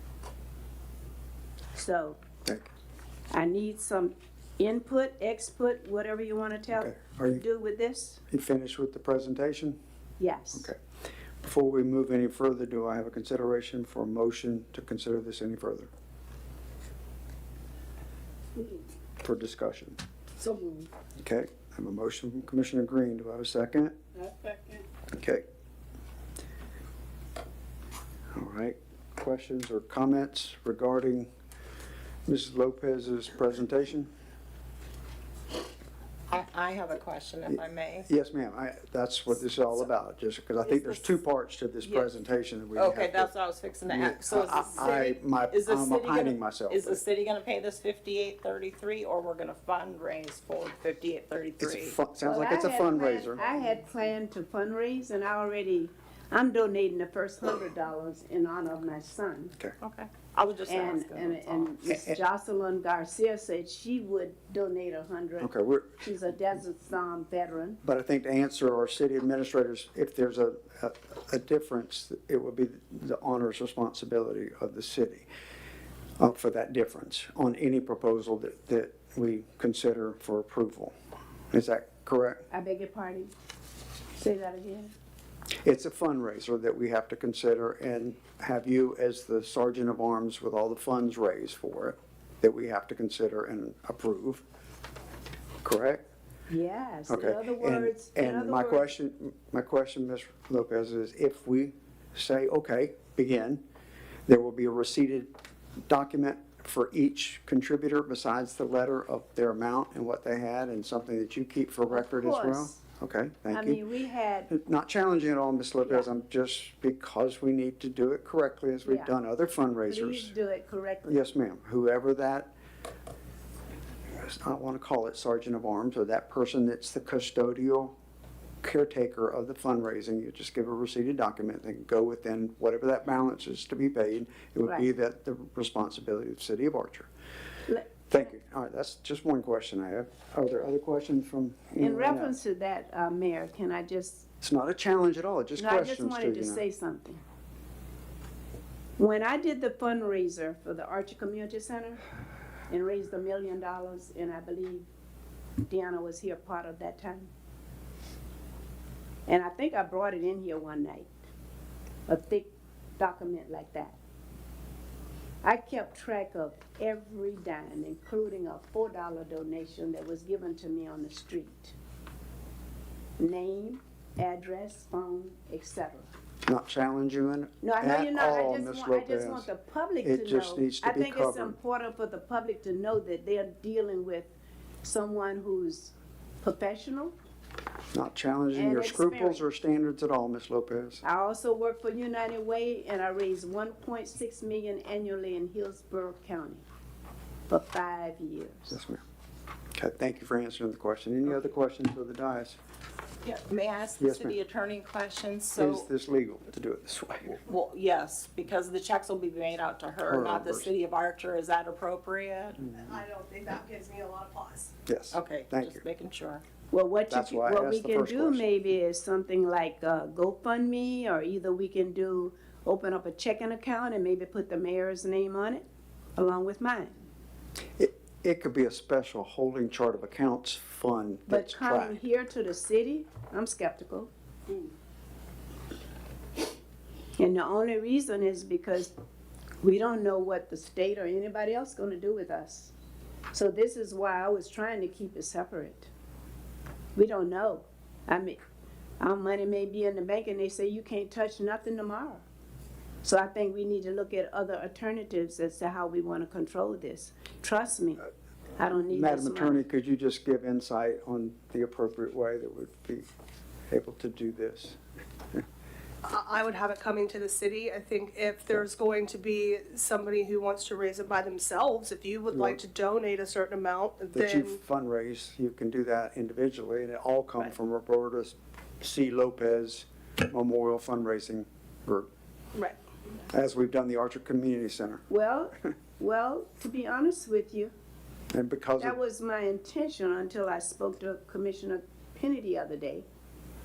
So Okay. I need some input, exput, whatever you want to tell, Okay. Are you- do with this? You finished with the presentation? Yes. Okay. Before we move any further, do I have a consideration for a motion to consider this any further? For discussion? So moved. Okay, I have a motion from Commissioner Green. Do I have a second? Okay. All right, questions or comments regarding Mrs. Lopez's presentation? I, I have a question, if I may. Yes, ma'am, I, that's what this is all about, just because I think there's two parts to this presentation that we have Okay, to- that's what I was fixing to Yeah, ask. So is I- the city? I- my- is the I'm city gonna- opining myself, Is the but- city gonna pay this fifty-eight thirty-three, or we're gonna fundraise for fifty-eight It's a thirty-three? fun, sounds like Well, it's a I had planned- fundraiser. I had planned to fundraise and I already, I'm donating the first hundred dollars in honor of my son. Okay, I was just And, asking. and, that's all. and Miss Eh, Jocelyn Garcia said she would donate a hundred. Okay, we're, She's a Desert Storm veteran. but I think to answer our city administrators, if there's a, a, a difference, it would be the honor's responsibility of the city uh, for that difference on any proposal that, that we consider for approval. Is that correct? I beg your pardon? Say that again? It's a fundraiser that we have to consider and have you as the sergeant of arms with all the funds raised for it that we have to consider and approve, correct? Yes, in Okay. other and- words, in other And my words, question, my question, Ms. Lopez, is if we say, okay, begin, there will be a receipted document for each contributor besides the letter of their amount and what they had and something that you keep for record as well? course. Okay, I thank you. mean, we had, Not challenging at all, Ms. Lopez, I'm just, because we need to do it correctly as we've Yeah. done other please fundraisers. do it correctly. Yes, ma'am, whoever that, I don't want to call it sergeant of arms, or that person that's the custodial caretaker of the fundraising, you just give a receipted document, they can go within whatever that balance is to be paid. It would be Right. that the responsibility of the city of Archer. Le- Thank you. All right, that's just one question I have. Are there other questions from? In anyone else? reference to that, uh, Mayor, can I just It's not a challenge at all, it's just No, I just questions to you. wanted to now. say something. When I did the fundraiser for the Archer Community Center and raised a million dollars, and I believe Deanna was here part of that time. And I think I brought it in here one night, a thick document like that. I kept track of every dime, including a four dollar donation that was given to me on the street. Name, address, phone, etc. Not challenging No, I know at you're not, all, I Ms. just want, I Lopez. just want the public to know. It just needs to be I think it's covered. important for the public to know that they're dealing with someone who's professional. not challenging and your scruples or standards at all, Ms. Lopez. I also work for United Way and I raise one point six million annually in Hillsborough County for five years. Yes, ma'am. Okay, thank you for answering the question. Any other questions for the dais? Yeah, May I ask the Yes, ma'am. city attorney questions? Is So, this legal to do it this way? well, yes, because the checks will be made out to her, Her not the numbers. city of Archer. Is that appropriate? I don't think that gives me a lot of pause. Yes. Okay, Thank you. just making sure. Well, what you, That's can- why I what we asked the can first do question. maybe is something like uh, GoFundMe, or either we can do, open up a checking account and maybe put the mayor's name on it, along with mine. It, it could be a special holding chart of accounts fund But that's coming tracked. here to the city, I'm skeptical. And the only reason is because we don't know what the state or anybody else gonna do with us. So this is why I was trying to keep it separate. We don't know. I mean, our money may be in the bank and they say you can't touch nothing tomorrow. So I think we need to look at other alternatives as to how we wanna control this. Trust me, I don't need this Madam money. Attorney, could you just give insight on the appropriate way that would be able to do this? I I would have it coming to the city. I think if there's going to be somebody who wants to raise it by themselves, if you would like to donate a certain amount, That then you fundraise, you can do that individually, and it all come from Roberta C. Lopez Memorial Fundraising Group, right. as we've done the Archer Community Center. Well, well, to be honest with you, And because of that was my intention until I spoke to Commissioner Penny the other day.